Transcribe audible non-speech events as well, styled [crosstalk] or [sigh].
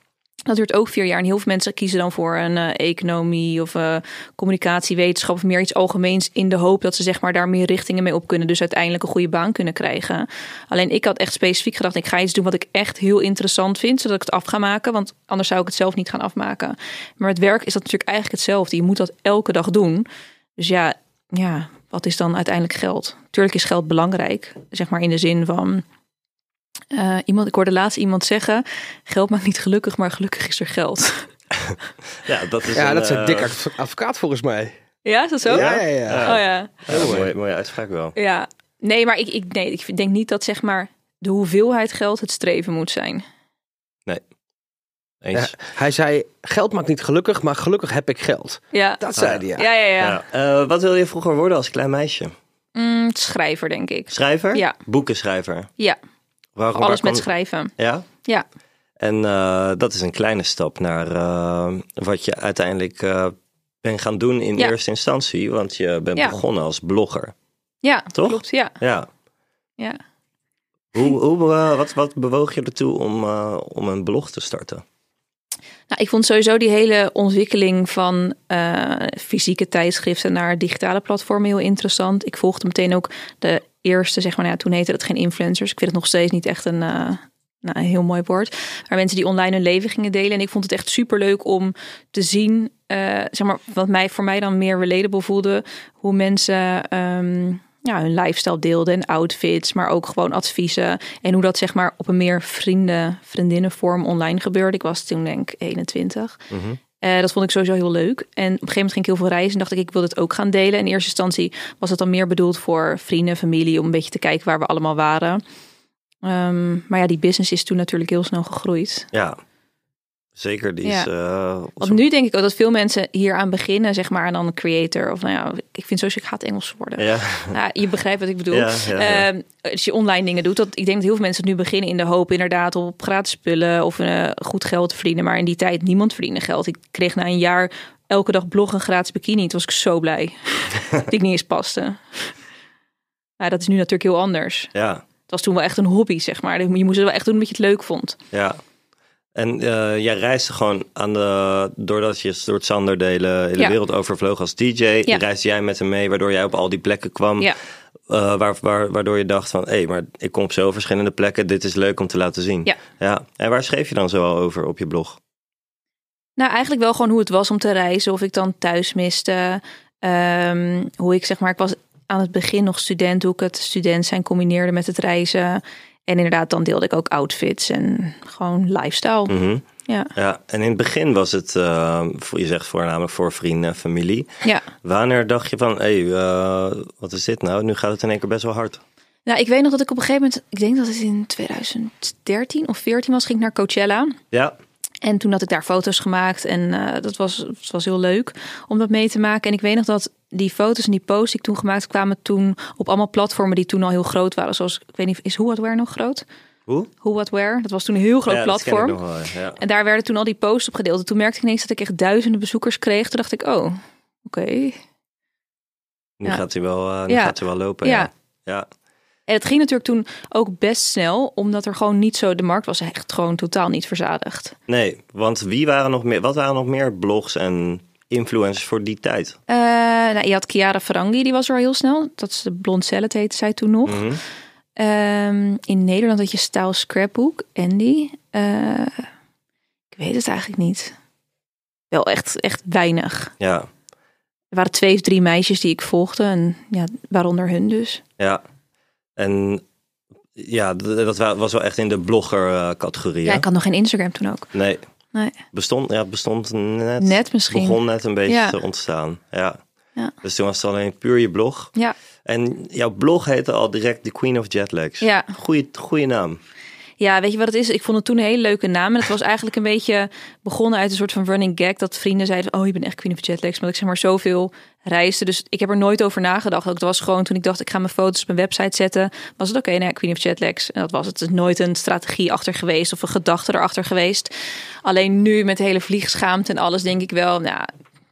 dat duurt ook vier jaar. En heel veel mensen kiezen dan voor een eh, economie of eh, communicatiewetenschap of meer iets algemeens. In de hoop dat ze zeg maar daar meer richtingen mee op kunnen. Dus uiteindelijk een goede baan kunnen krijgen. Alleen ik had echt specifiek gedacht, ik ga iets doen wat ik echt heel interessant vind. Zodat ik het af ga maken. Want anders zou ik het zelf niet gaan afmaken. Maar het werk is dat natuurlijk eigenlijk hetzelfde. Je moet dat elke dag doen. Dus ja, ja, wat is dan uiteindelijk geld? Tuurlijk is geld belangrijk. Zeg maar in de zin van. eh, iemand, ik hoorde laatst iemand zeggen: geld maakt niet gelukkig, maar gelukkig is er geld. Ja, dat is Ja, een, dat is een eh, dik adv- advocaat volgens mij. Ja, is dat zo? Ja, ja, ja. Oh ja. ja, mooie, mooie uitspraak wel. ja. Nee, maar ik, ik, nee, ik denk niet dat zeg maar de hoeveelheid geld het streven moet zijn. Eens. Ja, Hij zei, geld maakt niet gelukkig, maar gelukkig heb ik geld. Ja, Dat Ah. zei hij, ja. ja, ja. ja. Ja. Eh, wat wilde je vroeger worden als klein meisje? Mm, schrijver, denk ik. Schrijver? Ja. Boekenschrijver? Ja, Waarom, alles waar met kwam- schrijven. Ja? Ja. En eh, dat is een kleine stap naar eh, wat je uiteindelijk eh bent gaan doen in Ja. eerste instantie. Want je bent Ja. begonnen als blogger. Ja, Toch? klopt. Ja, Ja. ja. Hoe, hoe, eh, wat, wat bewoog je ertoe om, eh, om een blog te starten? Nou, ik vond sowieso die hele ontwikkeling van eh, fysieke tijdschriften naar digitale platformen heel interessant. Ik volgde meteen ook de eerste, zeg maar, nou ja, toen heette het geen influencers. Ik vind het nog steeds niet echt een, eh, nou, een heel mooi woord. Maar mensen die online hun leven gingen delen. En ik vond het echt superleuk om te zien, eh, zeg maar, wat mij, voor mij dan meer relatable voelde, hoe mensen... ehm, ja, hun lifestyle deelden en outfits, maar ook gewoon adviezen. En hoe dat zeg maar op een meer vrienden, vriendinnenvorm online gebeurde. Ik was toen denk ik 21. Eh, dat vond ik sowieso heel leuk. En op een gegeven moment ging ik heel veel reizen en dacht ik, ik wil dit ook gaan delen. In eerste instantie was het dan meer bedoeld voor vrienden, familie, om een beetje te kijken waar we allemaal waren. Ehm, maar ja, die business is toen natuurlijk heel snel gegroeid. Ja. Zeker, die Ja. is... eh, Want nu denk ik ook dat veel mensen hier aan beginnen, zeg maar, en dan een creator. Of nou ja, ik vind sowieso, ik haat Engels worden. Ja. Ja, je begrijpt wat ik bedoel. Ja, ja, ja. Ehm, als je online dingen doet, dat, ik denk dat heel veel mensen het nu beginnen in de hoop inderdaad op gratis spullen of eh, goed geld te verdienen. Maar in die tijd niemand verdiende geld. Ik kreeg na een jaar elke dag blog een gratis bikini. Toen was ik [laughs] zo blij dat ik niet eens paste. Maar dat is nu natuurlijk heel anders. ja. Het was toen wel echt een hobby, zeg maar. Je moest het wel echt doen omdat je het leuk vond. Ja. En eh, jij reisde gewoon aan de, doordat je door het Sander de hele, hele Ja. wereld overvloog als DJ, reisde jij met hem mee, waardoor jij op al die plekken kwam. Ja. eh, waar, waar, waardoor je dacht van, hé, maar ik kom op zo verschillende plekken, dit is leuk om te laten zien. Ja. En waar schreef je dan zoal over op je blog? Nou, eigenlijk wel gewoon hoe het was om te reizen. Of ik dan thuis miste. Ehm, hoe ik zeg maar, ik was aan het begin nog student. Hoe ik het student zijn combineerde met het reizen. En inderdaad, dan deelde ik ook outfits en gewoon lifestyle. Mhm. Ja. Ja, en in het begin was het, eh, voor- je zegt voornamelijk voor vrienden en familie. ja. Wanneer dacht je van, hé, eh, wat is dit nou? Nu gaat het in één keer best wel hard. Nou, ik weet nog dat ik op een gegeven moment, ik denk dat het in 2013 of 14 was, ging ik naar Coachella. Ja, En toen had ik daar foto's gemaakt en eh, dat, was, dat was heel leuk om dat mee te maken. En ik weet nog dat die foto's en die posts die ik toen gemaakt kwamen toen op allemaal platformen die toen al heel groot waren. Zoals, ik weet niet, is Who What Wear nog groot? hoe? Who What Wear, dat was toen een heel groot Ja, dat ken ik platform. nog wel, ja. En daar werden toen al die posts op gedeeld. En toen merkte ik ineens dat ik echt duizenden bezoekers kreeg. Toen dacht ik, oh, oké. Nu, Ja. Gaat, hij wel, eh, nu Ja. gaat hij wel lopen. Ja. Ja. Ja. En het ging natuurlijk toen ook best snel, omdat er gewoon niet zo, de markt was echt gewoon totaal niet verzadigd. Nee, want wie waren nog meer, wat waren nog meer blogs en influencers voor die tijd? Eh, nou, je had Chiara Ferrangi, die was er al heel snel. Dat is de blond cellet, heette zij toen nog. Mhm. Ehm, in Nederland had je Style Scrapbook, Andy. Eh, ik weet het eigenlijk niet. Wel echt, echt weinig. Ja, Er waren twee of drie meisjes die ik volgde. En ja, waaronder hun dus. ja. En ja, d- dat wa- was wel echt in de blogger-categorie. Ja, ik had nog geen Instagram toen ook. Nee, Nee. bestond, ja, bestond net. Net misschien. Begon net een beetje Ja. te ontstaan. Ja. Ja. Dus toen was het alleen puur je blog. Ja. En jouw blog heette al direct The Queen of Jetlags. Ja. Goeie, goeie naam. Ja, weet je wat het is? Ik vond het toen een hele leuke naam. En het was eigenlijk een beetje begonnen uit een soort van running gag. Dat vrienden zeiden, oh, je bent echt Queen of Jetlags. Maar ik zeg maar zoveel reisde. Dus ik heb er nooit over nagedacht. Ook dat was gewoon toen ik dacht, ik ga mijn foto's op mijn website zetten. Was het oké, nou ja, Queen of Jetlags. En dat was het. Er is nooit een strategie achter geweest of een gedachte erachter geweest. Alleen nu met de hele vliegschaamte en alles denk ik wel, nou,